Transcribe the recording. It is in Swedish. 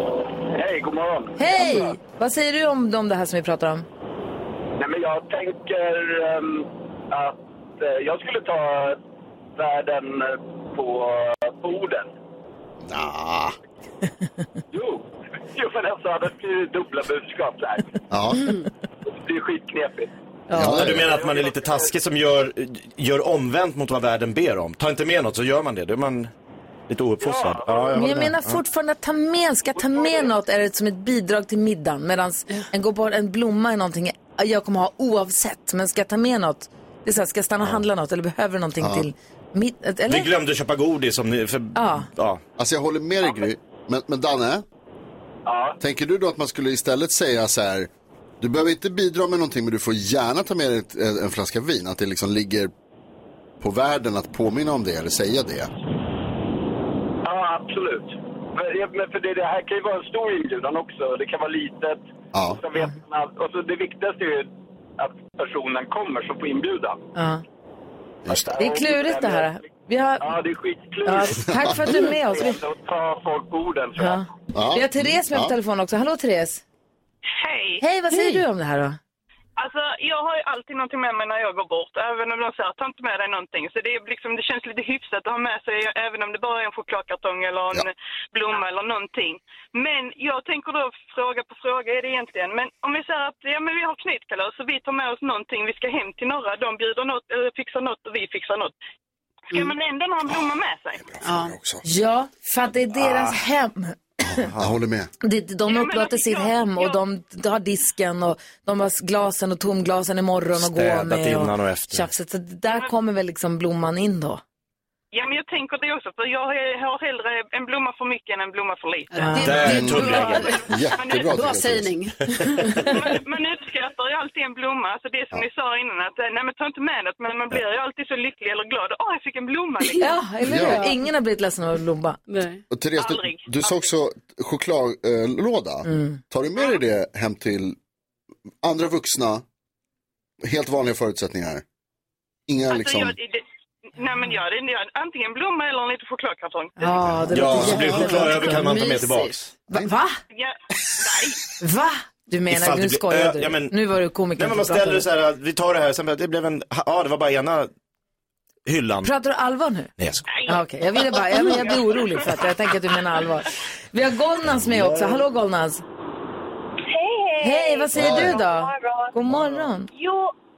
Hej, god morgon. Hej! Vad säger du om, om det här som vi pratar om? Nej, men jag tänker ehm, att eh, jag skulle ta världen på, på orden. Ah. Jo, jo men alltså det blir dubbla budskap där. Ja. Det är skitknepigt. Ja, Ja, du menar att man är lite taskig som gör, gör omvänt mot vad världen ber om? Ta inte med något så gör man det, då är man lite ouppfostrad. Ja, jag Men jag menar fortfarande att ta med, ska ta med något är det som ett bidrag till middagen. Medan en, bort, en blomma är någonting jag kommer ha oavsett. Men ska jag ta med något, det är så här, ska jag stanna och handla något eller behöver du någonting till middag? Vi Eller? glömde köpa godis som ni, för, Ja. ja. Alltså jag håller med dig Gry. Men, men Danne, Ja, tänker du då att man skulle istället säga så här, du behöver inte bidra med någonting men du får gärna ta med dig ett, en, flaska vin. Att det liksom ligger på världen att påminna om det eller säga det. ja absolut. Men, ja, för det, det här kan ju vara en stor inbjudan också. Det kan vara litet. Ja. Och, så vet man, att- och så det viktigaste är ju att personen kommer som får inbjudan. Ja. Just det. Det är klurigt det här. Vi har, Ja, det är ja, skitklurigt. tack för att du är med oss. Vi, ta folk på orden. Så. ja. Ja. vi har Therese med på Ja. telefon också. Hallå Therese. Hej! Hej, vad säger du om det här då? Alltså, jag har ju alltid någonting med mig när jag går bort, även om de säger ta inte med dig någonting. Så det, är liksom, det känns lite hyfsat att ha med sig, även om det bara är en chokladkartong eller en Ja. blomma eller någonting. Men jag tänker då, fråga på fråga är det egentligen, men om vi säger att ja, men vi har knytkalas så vi tar med oss någonting, vi ska hem till några, de bjuder något, eller fixar något och vi fixar något. Ska man ändå ha en blomma med sig? Ja. Ja, för att det är deras hem. Jag håller med. De men upplåter alltså, sitt jag- hem och de de har disken och de har glasen och tomglasen imorgon och gå Städat med. innan och efter. Tjafset. Så där kommer väl liksom blomman in då. Ja, men jag tänker det också, för jag har hellre en blomma för mycket än en blomma för lite. Det är en tumregel. Jättebra. Bra sägning. Man, man uppskattar ju alltid en blomma, alltså det som ni sa innan, att eh, nej men ta inte med något, men man blir ju alltid så lycklig eller glad. Åh, jag fick en blomma liksom. Ja, eller hur? Ja. Ingen har blivit ledsen av en blomma. Nej. Och Therese, du, Aldrig. du sa också chokladlåda. Tar du med dig det hem till andra vuxna, helt vanliga förutsättningar? Inga Alltså, liksom... jag, det, nej men jag, det, jag, antingen blomma eller en liten chokladkartong. Ja, det Ja, så blir choklad över kan man ta med tillbaks. Va? Va? Ja, nej. Va? Du menar, nu skojar du. ja, men- nu var du komiker. Nej men man ställer det så här, vi tar det här, sen det blev en, ja det var bara ena hyllan. Pratar du allvar nu? Nej jag skojar. Ja, Okej, jag ville bara, jag, jag blir orolig för att jag tänker att du menar allvar. Vi har Golnaz med också. Hallå Golnaz. Hej, Hej, vad säger du då? God morgon. God morgon. Jo,